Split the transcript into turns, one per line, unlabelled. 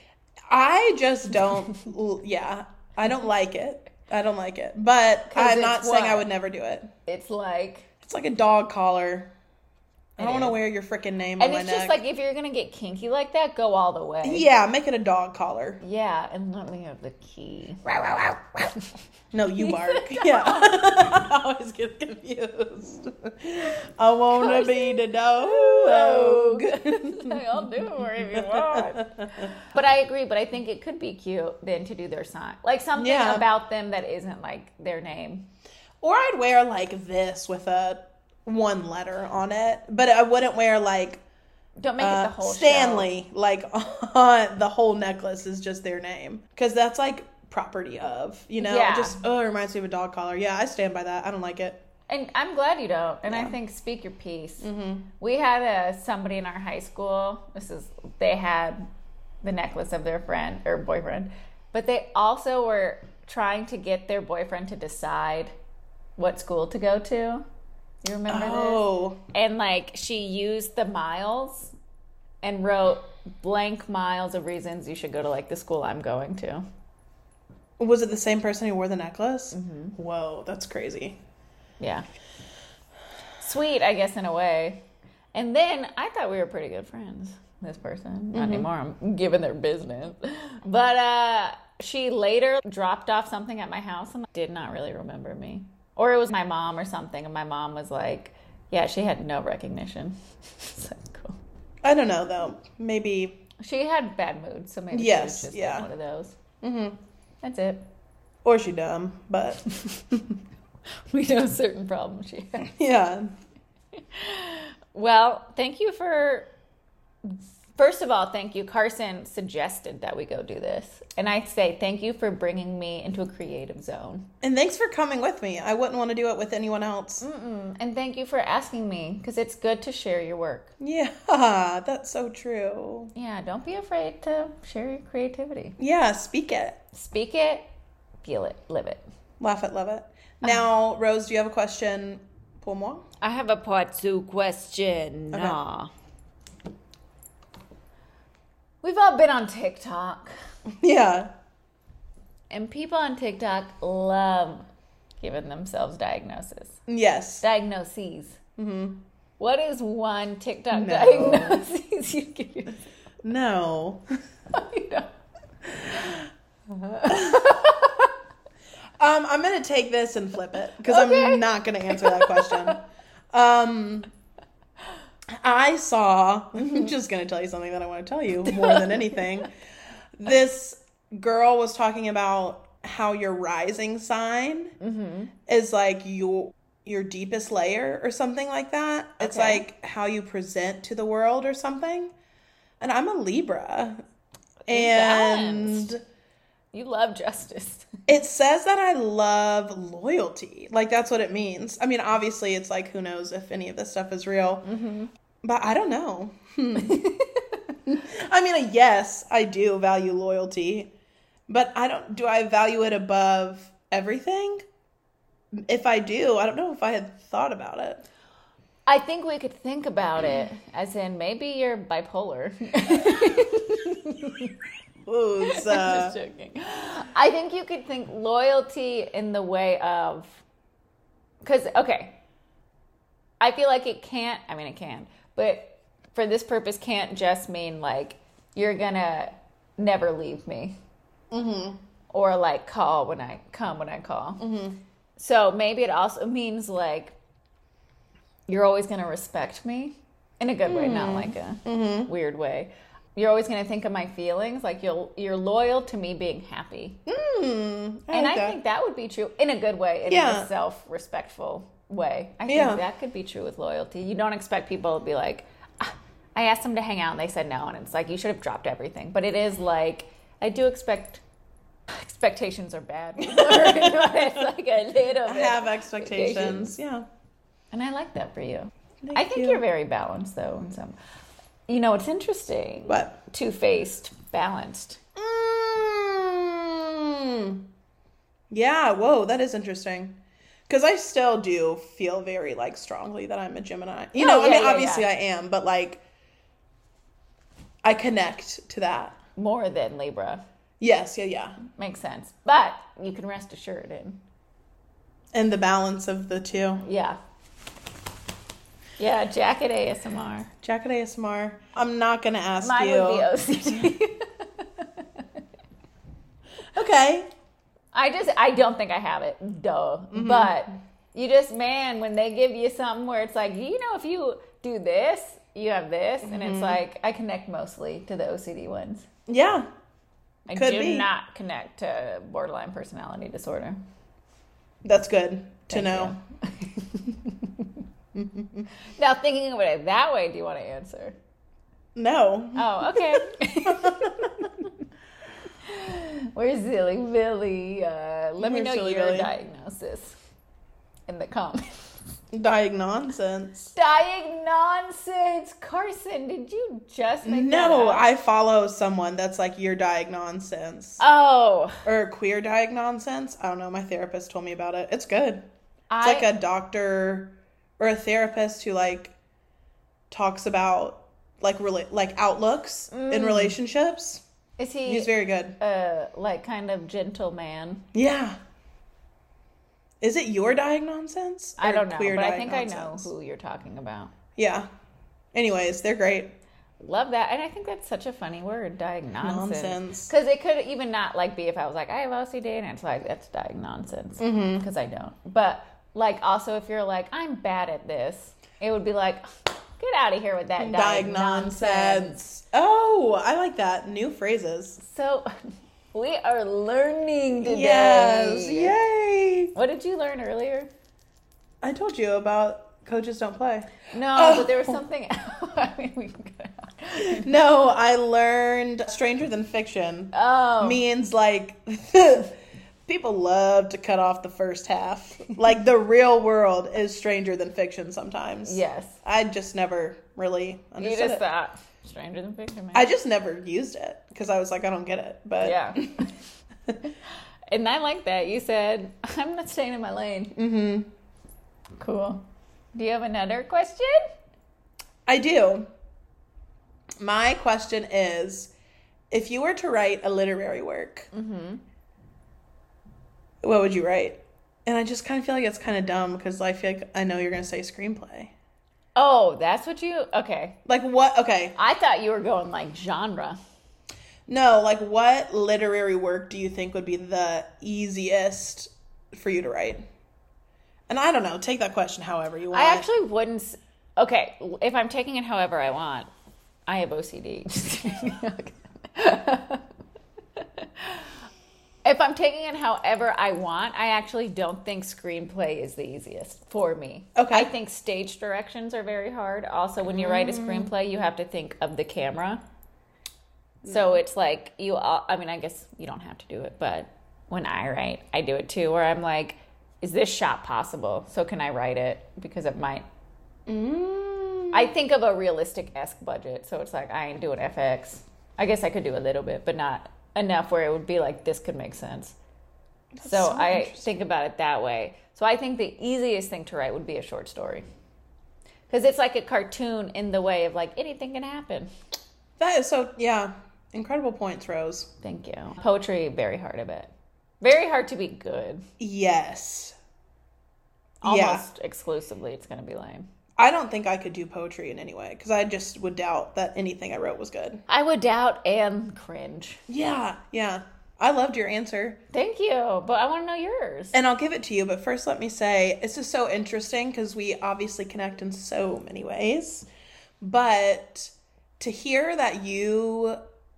I just don't. l- yeah, I don't like it. I don't like it. But I'm
it's
not saying I
what?
would never do it.
It's like
It's like a dog collar. I
It
don't want to
is.
wear your frickin' name
And
on
it's
my
just
neck.
like if you're gonna get kinky like that, go all the way.
yeah, make it a dog collar.
Yeah, and let me have the key.
No, you bark. Yeah. I always get confused. I want to be the
Oh.
dog.
I'll do it for you if you want. But I agree. But I think it could be cute then to do their sign, like something
Yeah.
about them that isn't like their name.
or I'd wear like this with a one letter on it, but I wouldn't wear like
Don't make it the
uh,
whole
Stanley. Like on the whole necklace is just their name because that's like property of you know.
Yeah.
Just oh, it reminds me of a dog collar. Yeah, I stand by that. I don't like it.
show. And I'm glad you don't. And I think speak your piece. We had a somebody in our high school. This is they had the necklace of their friend or boyfriend, but they also were trying to get their boyfriend to decide what school to go to. You remember this?
Oh,
And like she used the miles and wrote blank miles of reasons you should go to like the school I'm going to.
was it the same person who wore the necklace?
Mm-hmm.
Whoa, that's crazy.
Yeah. Sweet, I guess, in a way. And then I thought we were pretty good friends, this person.
Mm-hmm.
Not anymore. I'm giving their business. But uh, she later dropped off something at my house and did not really remember me. Or it was my mom or something. And my mom was like, yeah, she had no recognition. so cool.
I don't know though. Maybe
She had bad mood, so maybe she
Yes,
was just
yeah.
in one of those. Mm-hmm. That's it.
Or she dumb, but
We know certain problems she had.
yeah.
Well, thank you for. First of all, thank you. Carson suggested that we go do this. And I say thank you for bringing me into a creative zone.
And thanks for coming with me. I wouldn't want to do it with anyone else.
Mm. And thank you for asking me because it's good to share your work.
Yeah, that's so true.
Yeah, don't be afraid to share your creativity.
Yeah, speak it.
Speak it, feel it, live it.
Laugh it, love it. Now, Rose, do you have a question pour moi?
I have a part two question.
Okay.
We've all been on TikTok.
Yeah.
And people on TikTok love giving themselves diagnoses.
Yes.
Diagnoses. Mm-hmm. is one TikTok
No.
diagnosis you give? yourself?
No.
I know.
Um, I'm gonna take this and flip it because
Okay.
I'm not gonna answer that question. um, I saw. I'm just gonna tell you something that I want to tell you more than anything. This girl was talking about how your rising sign
Mm-hmm.
is like your your deepest layer or something like that. It's
Okay.
like how you present to the world or something. And I'm a Libra,
balanced.
and.
You love justice.
It says that I love loyalty. Like, that's what it means. I mean, obviously, it's like, who knows if any of this stuff is real. But I don't know. Hmm. I mean, yes, I do value loyalty, but I don't, do I value it above everything? If I do, I don't know if I had thought about it.
I think we could think about it as in maybe you're bipolar.
Ooh, it's, uh,
Just joking. I think you could think loyalty in the way of, because okay, I feel like it can't. I mean, it can, but for this purpose, can't just mean like you're gonna never leave me, or like call when I come when I call.
Mm-hmm.
So maybe it also means like you're always gonna respect me in a good way,
Mm.
not like a
Mm-hmm.
weird way. You're always gonna think of my feelings, like you'll you're loyal to me being happy and
Mm, like
I
that.
think that would be true in a good way, in
Yeah.
a self-respectful way. I think
Yeah.
that could be true with loyalty. You don't expect people to be like, "Ah, I asked them to hang out and they said no, and it's like you should have dropped everything. But it is like I do expect expectations are bad. it's like a little
I
bit.
have expectations. Yeah.
And I like that for you.
Thank
I think
you.
you. are very balanced though in some you know, it's interesting.
What?
Two-faced, balanced.
Mm. Yeah, whoa, that is interesting. Because I still do feel very like strongly that I'm a Gemini. You
Oh,
know, I
yeah,
mean,
yeah,
obviously
yeah.
I am, but like, I connect to that.
More than Libra.
Yes, yeah, yeah.
Makes sense. But you can rest assured in
And the balance of the two.
Yeah. Yeah, jacket ASMR.
Jacket ASMR. I'm not gonna ask
Mine
you.
would be OCD.
okay.
I just, I don't think I have it, duh.
Mm-hmm.
But you just, man, when they give you something where it's like, you know, if you do this, you have this, and
Mm-hmm.
it's like, I connect mostly to the OCD ones.
Yeah.
I
Could
do
be.
not connect to borderline personality disorder.
That's good to
Thank
know.
you. now, thinking of it that way, do you want to answer?
No.
Oh, okay. Where's Silly Billy? Uh, let me
Where's
know
Silly
your
Billy?
diagnosis in the comments.
Dying nonsense.
Dying nonsense, Carson. Did you just make
No,
that up?
I follow someone that's like your dying nonsense.
Oh,
or queer diag nonsense. I don't know. My therapist told me about it. It's good. It's
I
like a doctor or a therapist who like talks about like rela- like outlooks
Mm.
in relationships.
is he
He's very good.
uh like kind of gentleman?
Yeah. Is it your diag nonsense?
I
or
don't know,
queer
but I
diag
think I know
nonsense?
who you're talking about.
Yeah. Anyways, they're great.
Love that, and I think that's such a funny word, dying nonsense.
Nonsense.
Because it could even not like be if I was like I have OCD, and it's like that's dying nonsense because
Mm-hmm.
I don't. But like also if you're like I'm bad at this, it would be like get out of here with that
Diag
dying nonsense.
nonsense. Oh, I like that. New phrases.
So we are learning today.
Yes. Yay.
What did you learn earlier?
I told you about coaches don't play.
No, but there was something. I mean, we can go.
No, I learned Stranger Than Fiction
Oh,
means like people love to cut off the first half. Like the real world is stranger than fiction sometimes.
yes.
I just never really
You
understood
just
it.
thought stranger than fiction, man.
I just never used it because I was like, I don't get it. But
Yeah. and I like that. You said, I'm not staying in my lane. Mm hmm. Cool. Do you have another question?
I do. My question is if you were to write a literary work, what would you write? And I just kind of feel like it's kind of dumb because I feel like I know you're going to say screenplay.
Oh, that's what you. Okay.
Like, what? Okay.
I thought you were going like genre.
No, like what literary work do you think would be the easiest for you to write? And I don't know. Take that question however you want.
I actually wouldn't. s- Okay, if I'm taking it however I want, I have OCD. if I'm taking it however I want, I actually don't think screenplay is the easiest for me.
Okay.
I think stage directions are very hard. Also, when you write a screenplay, you have to think of the camera. So it's like you. all- I mean, I guess you don't have to do it, but when I write, I do it too. Where I'm like, is this shot possible? So can I write it because it might. I think of a realistic esque budget, so it's like I ain't doing FX. I guess I could do a little bit, but not enough where it would be like this could make sense. so
so
I
interesting.
think about it that way. So I think the easiest thing to write would be a short story. Because it's like a cartoon in the way of like anything can happen.
That is so yeah. Incredible points, Rose.
Thank you. Poetry, very hard of it. Very hard to be good.
Yes.
Almost exclusively, it's going to be lame.
I don't think I could do poetry in any way because I just would doubt that anything I wrote was good.
I would doubt and cringe.
Yeah, yeah. I loved your answer.
Thank you, but I want to know yours.
And I'll give it to you, but first let me say it's just so interesting because we obviously connect in so many ways. But to hear that you